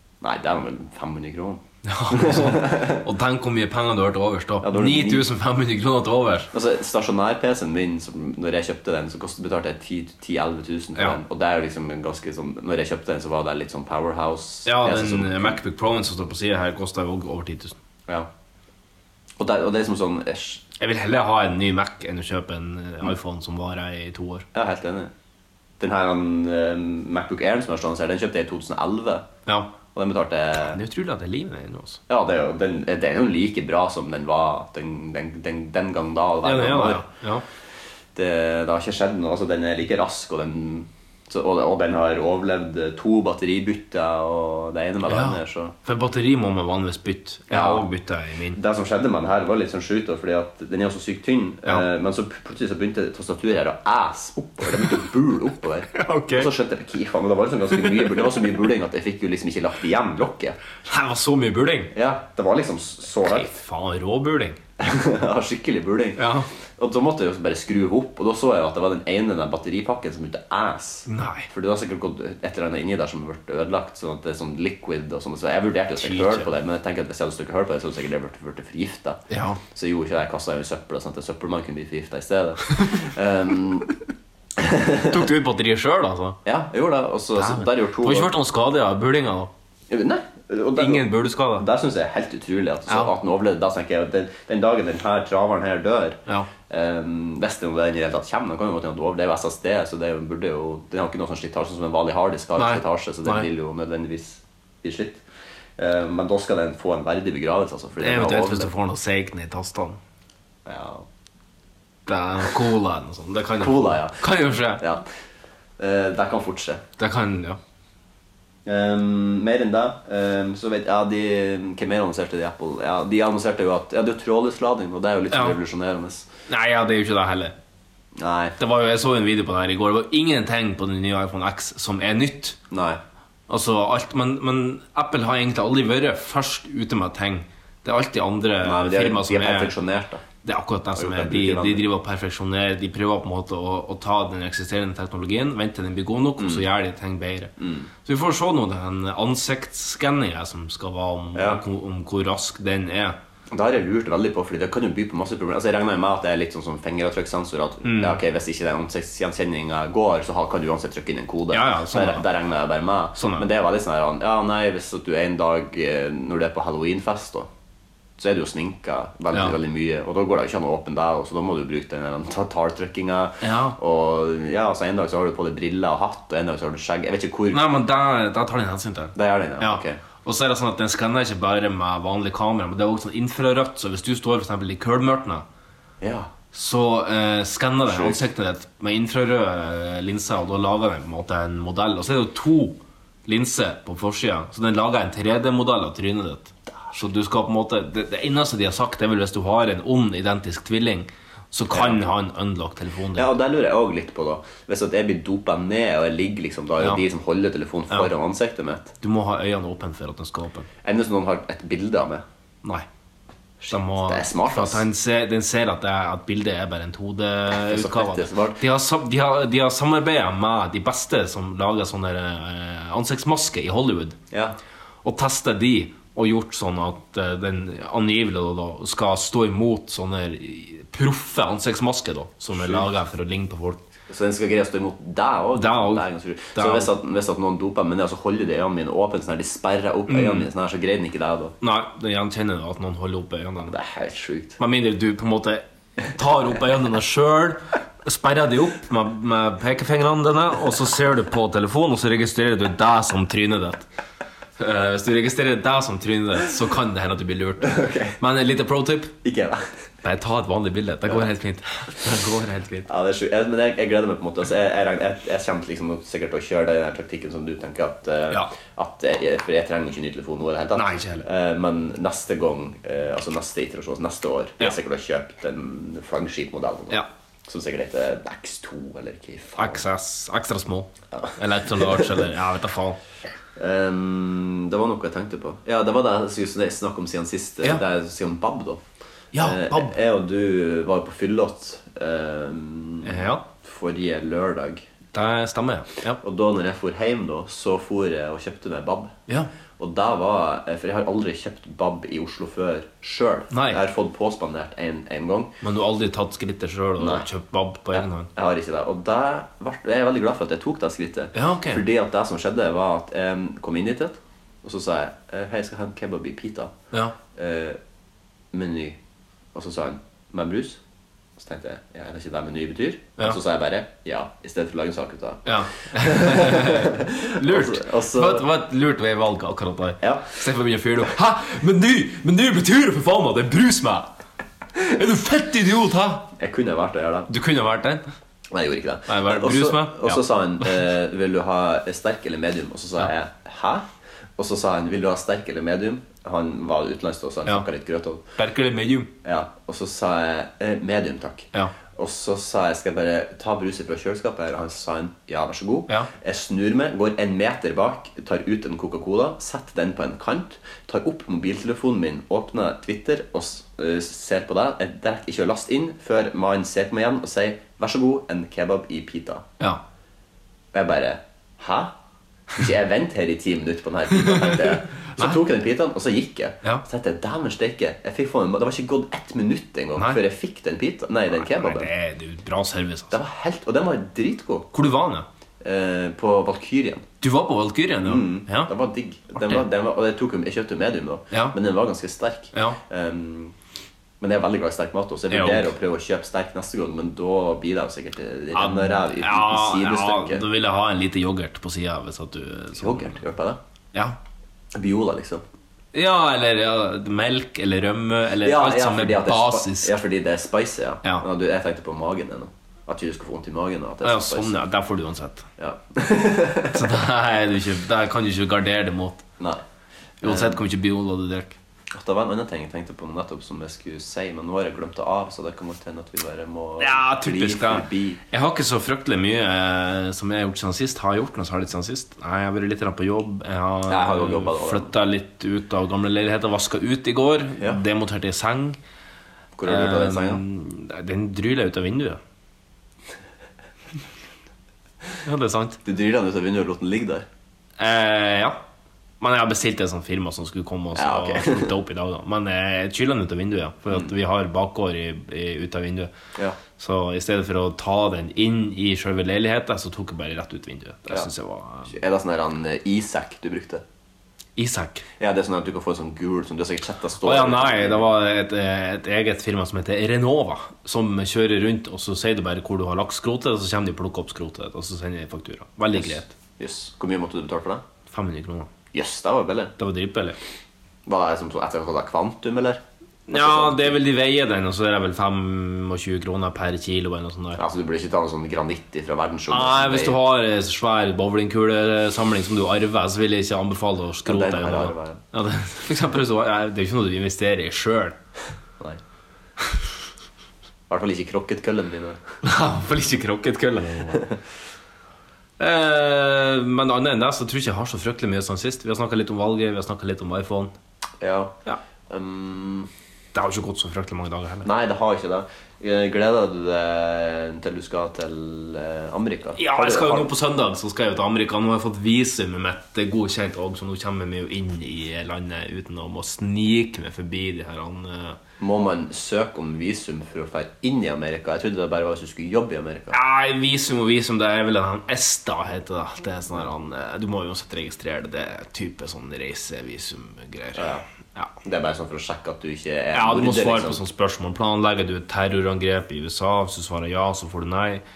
Nei, det er vel 500 kroner. Ja, altså. Og tenk hvor mye penger du har til overs, da. Ja, da er det 9500 kroner til overs. Altså, Stasjonær-PC-en min, som, når jeg kjøpte den, så kostet, betalte jeg 10 10-11 000 for Ja. den. Og det er jo liksom en ganske sånn Når jeg kjøpte den, så var det litt sånn powerhouse. Ja, PC den som- eh, Macbook Proen som står på siden her, koster jo også over 10 000. ja. Og, det, og det er liksom sånn æsj. Jeg vil heller ha en ny Mac enn å kjøpe en eh, iPhone som varer i to år. Jeg er helt enig. Den her han, eh, Macbook Air som jeg står her, den kjøpte jeg i 2011. Ja. Og den betalte jeg Det er utrolig at det er liv i den ennå, altså. Ja, det er jo, den, den er jo like bra som den var den, den, den, den gang da. og hver Ja, gang ja, nå. ja. ja. det, det har ikke skjedd noe. Altså, den er like rask, og den, så, og, og den har overlevd eh, to batteribytter og det ene med det Ja. andre. Så. For batteri må man vanligvis bytte. Jeg har Ja. også bytta i min. Det som skjedde med den her, var litt sånn sjukt, da, fordi at den er jo så sykt tynn. Ja. eh, Men så pl- plutselig så begynte tastaturet her å æse oppover. Det begynte å bule oppover. Ok. Og så skjønte jeg hva faen. og Det var liksom ganske mye bul- Det var så mye buling at jeg fikk jo liksom ikke lagt igjen lokket. Det var så mye buling! Ja, Det var liksom s- så Fy høyt. faen, råbuling. Ja, skikkelig buling. Ja. Og så måtte jeg jo bare skru opp, og da så jeg jo at det var den ene den batteripakken som begynte å æse. Nei. For det har sikkert gått et eller annet inni der som har blitt ødelagt. Sånn at det er sånn liquid og sånn. Så jeg vurderte å stikke høl på det, men jeg tenker at hvis jeg hadde stukket høl på det, så hadde sikkert det blitt- blitt forgifta. Ja. Så jeg gjorde ikke det. Jeg kasta jo i søpla, sånn at søppelmannen kunne bli forgifta i stedet. Um, Tok du ut batteriet sjøl, altså? ja, jeg gjorde det. Og så, så der gjorde Du har ikke to vært noen skade av bulinga? da? Nei. Og der, Ingen buleskade? Det syns jeg er helt utrolig at, så, Ja. at den overlevde. Da tenker jeg at den, den dagen den her traveren her dør Ja. ehm, Hvis den, den i det hele tatt kommer, den kan jo gå til at den overlever SSD, så det er jo- burde jo Den har ikke noe sånn slitasje som en vanlig harddisk har Nei. slitasje, så den Nei. vil jo nødvendigvis bli slitt. Ehm, men da skal den få en verdig begravelse, altså. Fordi den har Eventuelt hvis du overlevd. får noe seigt ned i tastene. ja. Det er noe Cola eller noe sånt. Det kan jo, Cola, ja. kan jo skje. ja. Eh, det kan fort skje. Det kan, ja. Ehm, mer enn det ehm, så vet ja, de, Hvem mer annonserte de Apple? Ja, de annonserte jo at Ja, det er jo trådløs lading, og det er jo litt sånn Ja. revolusjonerende. Nei, ja, det er jo ikke det heller. Nei. Det var jo, jeg så jo en video på det her i går. Det var ingenting på den nye iPhone X som er nytt. Nei. Altså alt, men, men Apple har egentlig aldri vært først ute med ting. Det er alltid andre Nei, men de er, firma de som er er perfeksjonert, da. Det er akkurat det som gjort er. det De, de brukervennlig. driver og perfeksjonerer. De prøver på en måte å, å ta den eksisterende teknologien, vente til den blir god nok, og så gjør de ting bedre. Så vi får se nå den ansiktsskanninga som skal være, om, Ja. om, om hvor rask den er. Det har jeg lurt veldig på, fordi det kan jo by på masse problemer. Altså, jeg regner jo med at det er litt sånn som fingeravtrykkssensor. At Mm. ja, ok, hvis ikke den ansiktsgjenkjenninga går, så har- kan du uansett trykke inn en kode. Ja, ja, sånn, det, ja. det regner jeg bare med. Sånn, ja. Men det er veldig sånn her Ja, nei, hvis at du en dag eh, når du er på halloweenfest, da så er du jo sminka veldig Ja. veldig mye, og da går det jo ikke an å åpne deg, og så da må du bruke den der ta- tartrykkinga. Ja. Og ja, altså en dag så har du på deg briller og hatt, og en dag så har du skjegg. Jeg vet ikke hvor Nei, men der, der tar den hensyn til. Det gjør den, ja. Ja. Ok. Og så er det sånn at den skanner ikke bare med vanlig kamera, men det er også sånn infrarødt, så hvis du står for eksempel i kølmørtene, Ja. så eh, skanner den ansiktet ditt med infrarøde eh, linser, og da lager den på en måte en modell. Og så er det jo to linser på forsida, så den lager en 3D-modell av trynet ditt. Så du skal på en måte det, det eneste de har sagt, er vel hvis du har en ond identisk tvilling, så kan han unlocke telefonen din. Ja, og der lurer jeg også litt på da Hvis at jeg blir dopa ned og jeg ligger liksom da er det Ja. de som holder telefonen Ja. foran ansiktet mitt Du må ha øynene åpne for at den skal åpne. Enda som noen har et bilde av meg Nei. De må, det er smart, for at ass. han ser, den ser at, det er, at bildet er bare en er så hodeutgave. fett, det er smart. De har, sam- de har, de har samarbeida med de beste som lager sånne eh, ansiktsmasker i Hollywood, Ja, og testa de og gjort sånn at eh, den angivelig da, da, skal stå imot sånne proffe ansiktsmasker da, som er laga for å ligne på folk. så den skal greie å stå imot deg også Deg også. Det er ganske sjukt. Deg Så også. hvis at, hvis at noen doper meg ned og så holder de øynene mine åpne Sånn her, de sperrer Mm. opp øynene mine sånn her, Så greier den ikke deg da Nei, den gjenkjenner du at noen holder opp øynene. Det er helt sjukt Med mindre du på en måte tar opp øynene dine sjøl, sperrer de opp med, med pekefingrene dine, og så ser du på telefonen, og så registrerer du deg som trynet ditt. Eh, hvis du registrerer deg som trynet ditt, så kan det hende at du blir lurt. Men et lite pro tip Ikke jeg da bare ta et vanlig bilde. Det går helt fint. Det går helt fint. Ja, det er sjukt jeg, Men jeg, jeg gleder meg på en måte altså, jeg, jeg, regner- jeg, jeg kommer liksom sikkert til å kjøre den her taktikken som du tenker at, eh, Ja. at jeg, For jeg trenger ikke ny telefon nå i det hele tatt Nei, ikke heller. Eh, Men neste gang, eh, altså neste iterasjon, neste år Ja. Jeg er sikkert å kjøpe den flaggskipmodellen Ja. Som sikkert heter X2 eller hva faen XS, ekstra små. Eller extra large, eller ja, vet da faen. Ehm, Det var noe jeg tenkte på Ja, det var det jeg synes det er snakk om siden sist Ja. Det er siden Bab da Ja, Eh, Bab. Jeg og du var jo på fyllått ehm, Ja, Forrige lørdag det stemmer. Ja. Og da når jeg for hjem da, så for jeg og kjøpte meg bab. Ja. Og da var, For jeg har aldri kjøpt bab i Oslo før sjøl. Nei. Jeg har fått påspandert en, en gang. Men du har aldri tatt skrittet sjøl og Nei. kjøpt bab på egen hånd? Jeg har ikke det. Og da vart- jeg er veldig glad for at jeg tok det skrittet. Ja, ok. Fordi at det som skjedde, var at jeg kom inn hit, og så sa jeg eh, Hei, jeg skal ha en kebab i pita. Ja. Eh, meny. Og så sa han Med brus? Og så tenkte jeg ja, Er det ikke det meny betyr? Ja. Og så sa jeg bare ja, i stedet for å lage en sak ut av det. Ja. lurt. Altså- altså- det, var et, det var et lurt veivalg akkurat der. Ja. Se for mye fyr du Hæ? Men du, men du betyr det for faen meg at jeg brus meg! Er du fett idiot, hæ? Jeg kunne ha valgt å gjøre det. Du kunne ha vært den. Nei, jeg gjorde ikke det. Nei, hva er det? Og så- Brus med? Og så Ja. sa han eh, 'Vil du ha sterk eller medium?' Og så sa jeg 'Hæ?' Og så sa han 'Vil du ha sterk eller medium?' Han var utenlands, da, så han Ja. snakka litt grøtete. Berkeley medium. Ja. Og så sa jeg eh, 'Medium, takk'. Ja. Og så sa jeg 'Skal jeg bare ta bruset fra kjøleskapet?' her?» Og han sa han 'Ja, vær så god'. Ja. Jeg snur meg, går en meter bak, tar ut en Coca-Cola, setter den på en kant, tar opp mobiltelefonen min, åpner Twitter og s- eh, ser på det. Jeg rekker ikke å laste inn før mannen ser på meg igjen og sier 'Vær så god, en kebab i pita'. Ja. Og jeg bare Hæ? Hvis jeg venter her i ti minutter på denne pitaen, tenkte jeg. Så tok jeg den pitaen, og så gikk jeg. Ja. Så tenkte jeg, dæven steike, jeg fikk faen- Det var ikke gått ett minutt engang Nei. før jeg fikk den pita, nei, den kebaben. Det er det er jo bra service. Altså. Det var helt, Og den var dritgod. Hvor du var du? Eh, på Valkyrien. Du var på Valkyrien, ja? ja. Den var digg. Den Artig. var, den var, og jeg, tok, jo- jeg kjøpte jo medium, da, Ja. men den var ganske sterk. Ja. Um, men jeg er veldig glad i sterk mat, også. jeg Jeg vurderer òg. å prøve å kjøpe sterk neste gang, men da blir det jo sikkert renneræv i, Ja, i ja, sidestykket. da vil jeg ha en lite yoghurt på sida hvis at du så- Yoghurt, hørte jeg det? Ja. Biola, liksom. ja, eller ja, melk eller rømme eller alt som fordi er at det spi- basis. Ja, fordi det er spicy, ja. Ja. du, jeg tenkte på magen ennå. At du skulle få vondt i magen. og At det Ja, er så sånn, spicy. ja. Der får du uansett. ja. Så det, er du ikke, det kan du ikke gardere det mot. Nei. Uansett hvor mye Biola du drikker. At Det var en annen ting jeg tenkte på nettopp som jeg skulle si, men nå har jeg glemt det av, så det kan godt hende at vi bare må Ja, bli typisk da. forbi. Jeg har ikke så fryktelig mye eh, som jeg har gjort siden sist. Har jeg gjort noe særlig siden sist? Nei, Jeg har vært litt grann på jobb. Jeg har, Jeg har jo jobbet da. flytta litt ut av gamle leiligheter. Vaska ut i går. Ja. Demoterte ei seng. Hvor har du hørt av den sangen? Eh, Den dryler ut av vinduet. Ja, det er sant. Du dryler den ut av vinduet og lot den ligge der. Eh, ja. Men jeg har bestilt et sånt firma som skulle komme og ja, Ja, ok. Mm. slutte opp i dag. da Men eh, jeg kyler den ut av vinduet, ja. For at vi har bakgård i, i, ut av vinduet. Ja. Så i stedet for å ta den inn i selve leiligheten, så tok jeg bare rett ut vinduet. Det Ja. synes jeg var Er det sånn her han eh, Isak du brukte? Isak. Ja, det er sånn at du kan få en sånn gul som du har sikkert sett deg stå Å ja, nei, det var et, et eget firma som heter Renova, som kjører rundt, og så sier du bare hvor du har lagt skrotet, og så kommer de og plukker opp skrotet, og så sender de faktura. Veldig greit. Jøss. Hvor mye måtte du betale for det? 500 kroner. Jøss, det var billig. Det var dritbillig. Var det som sånn etter at kvantum, eller? sånn. Ja, det er vel de veier den, og så er det vel 25 kroner per kilo eller noe sånt der. Altså, du burde ikke ta noe sånn granitt fra verdensrommet. altså, Nei, hvis du har en svær bowlingkulesamling som du arver, så vil jeg ikke anbefale å skrote Ja, den den. har jeg Ja, arvet, det, for eksempel, så, nei, det er jo ikke noe du investerer i sjøl. Nei. I hvert fall ikke krokketkøllene dine. I hvert fall ikke krokketkølle. Eh, Men annet enn det så tror jeg ikke jeg har så fryktelig mye som sist. Vi har snakka litt om valget, vi har snakket litt om iPhone. Ja. Ja. Um, Det har jo ikke gått så fryktelig mange dager heller. nei, det har ikke det. Eh, Gleder du deg til du skal til eh, Amerika? Ja, Har du- jeg skal jo har- nå På søndag så skal jeg jo til Amerika. Nå har jeg fått visumet mitt det er godkjent, og så nå kommer vi jo inn i landet uten å må snike meg forbi de her eh, Må man søke om visum for å dra inn i Amerika? Jeg trodde det bare var hvis du skulle jobbe i Amerika. Nei, visum og visum, det er vel han ESTA heter det. det er sånn her, han, eh, du må jo uansett registrere det. Det er type sånn reisevisumgreier. Ja. Ja. Det er bare sånn for å sjekke at du ikke er ja, du må morder, svare liksom. på sånne spørsmål. Planlegger du et terrorangrep i USA? Hvis du svarer ja, så får du nei.